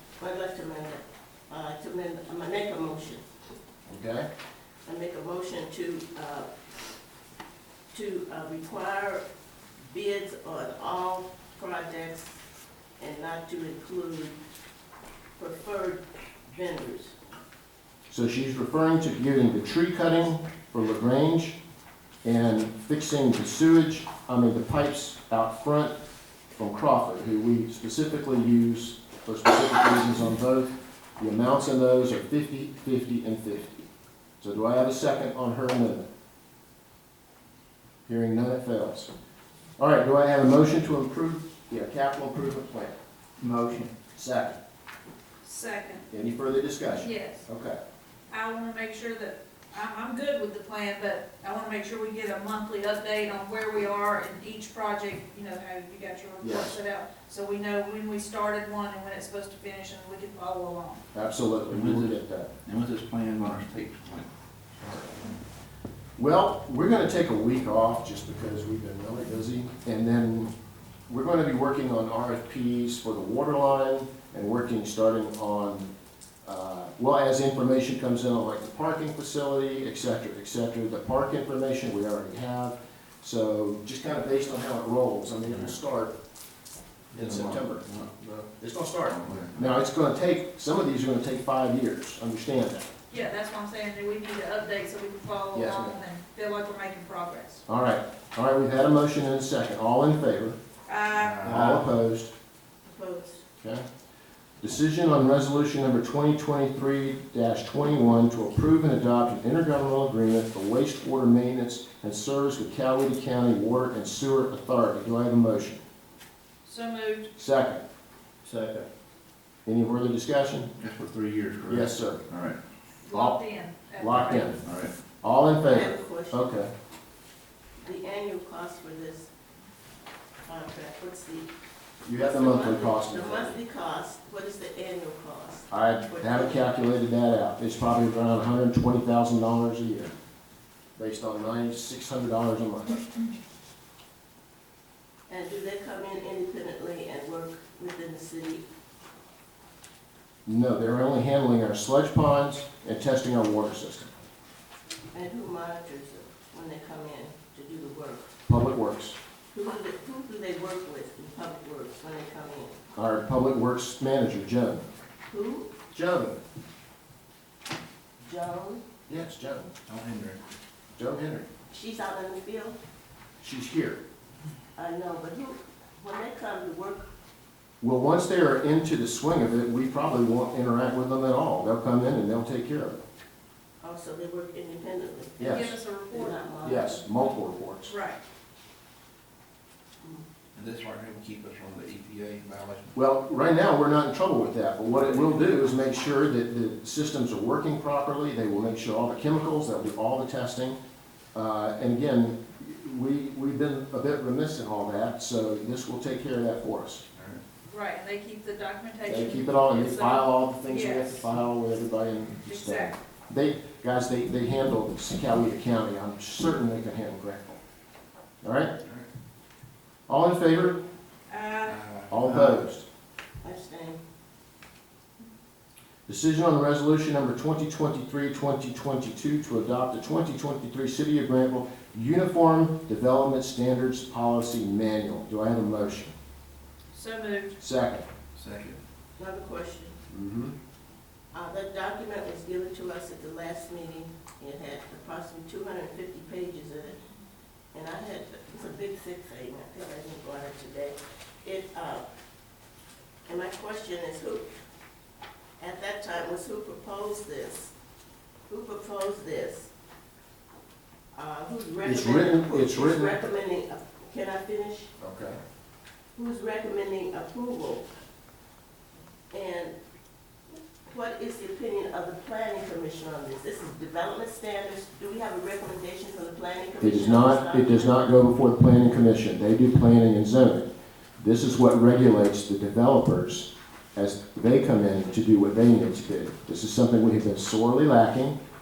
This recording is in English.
I'd like to amend it. I'd like to amend, I'm gonna make a motion. Okay? I make a motion to, uh, to uh, require bids on all projects and not to include preferred vendors. So she's referring to getting the tree cutting for LaGrange and fixing the sewage, I mean, the pipes out front from Crawford, who we specifically use for specific reasons on both. The amounts in those are 50, 50, and 50. So do I have a second on her amendment? Hearing none, it fails. All right, do I have a motion to improve, yeah, capital improvement plan? Motion. Second. Second, Any further discussion? yes. Okay. I want to make sure that, I'm, I'm good with the plan, but I want to make sure we get a monthly update on where we are in each project, you know, how you got your report Yes. set out. So we know when we started one and when it's supposed to finish and we can follow along. Absolutely, we will get that. And what's this plan on our state plan? Well, we're gonna take a week off just because we've been really busy, and then we're gonna be working on RFPs for the water line and working, starting on, uh, well, as information comes in, on like the parking facility, et cetera, et cetera. The park information we already have, so just kind of based on how it rolls, I mean, it will start in September. It's gonna start. Now, it's gonna take, some of these are gonna take five years, understand that. Yeah, that's what I'm saying, that we need to update so we can follow Yes, along and feel like we're making progress. All right, all right, we've had a motion and a second, all in favor? Uh, All opposed, Opposed? okay? Decision on resolution number 2023-21 to approve and adopt an intergovernmental agreement for wastewater maintenance and service with Coweta County Water and Sewer Authority. Do I have a motion? so moved, Second. Second. Any further discussion? That's for three years, correct? Yes, sir. All right, locked in. Locked in. all right. All in I have favor? a question. Okay. The annual cost for this contract, what's the? You have the monthly cost. The monthly cost, what is the annual cost? I haven't calculated that out. It's probably around $120,000 a year, based on $9,600 a month. And do they come in independently and work within the city? No, they're only handling our sludge ponds and testing our water system. And who monitors them when they come in to do the work? Public Works. Who do they, who do they work with in public works when they come in? Our Public Works Manager, Joan. Who? Joan? Joan? Yes, Joan. Don't hinder it. Joan Henry. She's out in the field? She's here. I know, but who, when they come to work, Well, once they are into the swing of it, we probably won't interact with them at all. They'll come in and they'll take care of it. also they work independently? Give Yes, us a They're report. not monitored? yes, multiple reports. Right. And this right here will keep us from the EPA violation. Well, right now, we're not in trouble with that, but what it will do is make sure that the systems are working properly. They will make sure all the chemicals, they'll do all the testing. Uh, And again, we, we've been a bit remiss in all that, so this will take care of that for us. All right. Right, and they keep the documentation. They keep it all, they file all the things we have to Yes. file with everybody and stuff. Exactly. They, guys, they, they handle Coweta County, I'm certain they can handle Granville. All right? All in favor? Uh, All opposed? I'm staying. Decision on resolution number 2023-2022 to adopt the 2023 City of Granville Uniform Development Standards Policy Manual. Do I have a motion? so moved, 2nd Uh, Second. Another question. Uh, that document was given to us at the last meeting. It had approximately two hundred and fifty pages in it. And I had, it was a big thick thing, I think I didn't go on it today. It, uh, and my question is who, at that time, was who proposed this? Who proposed this? Uh, who's It's recommending? written- it's who's written- recommending, uh, can I finish? Okay. who's recommending approval? And what is the opinion of the planning commission on this? This is development standards, do we have a recommendation from the planning It commission? does not, it does not go before the planning commission. They do planning and zoning. This is what regulates the developers as they come in to do what they need to do. This is something we have been sorely lacking,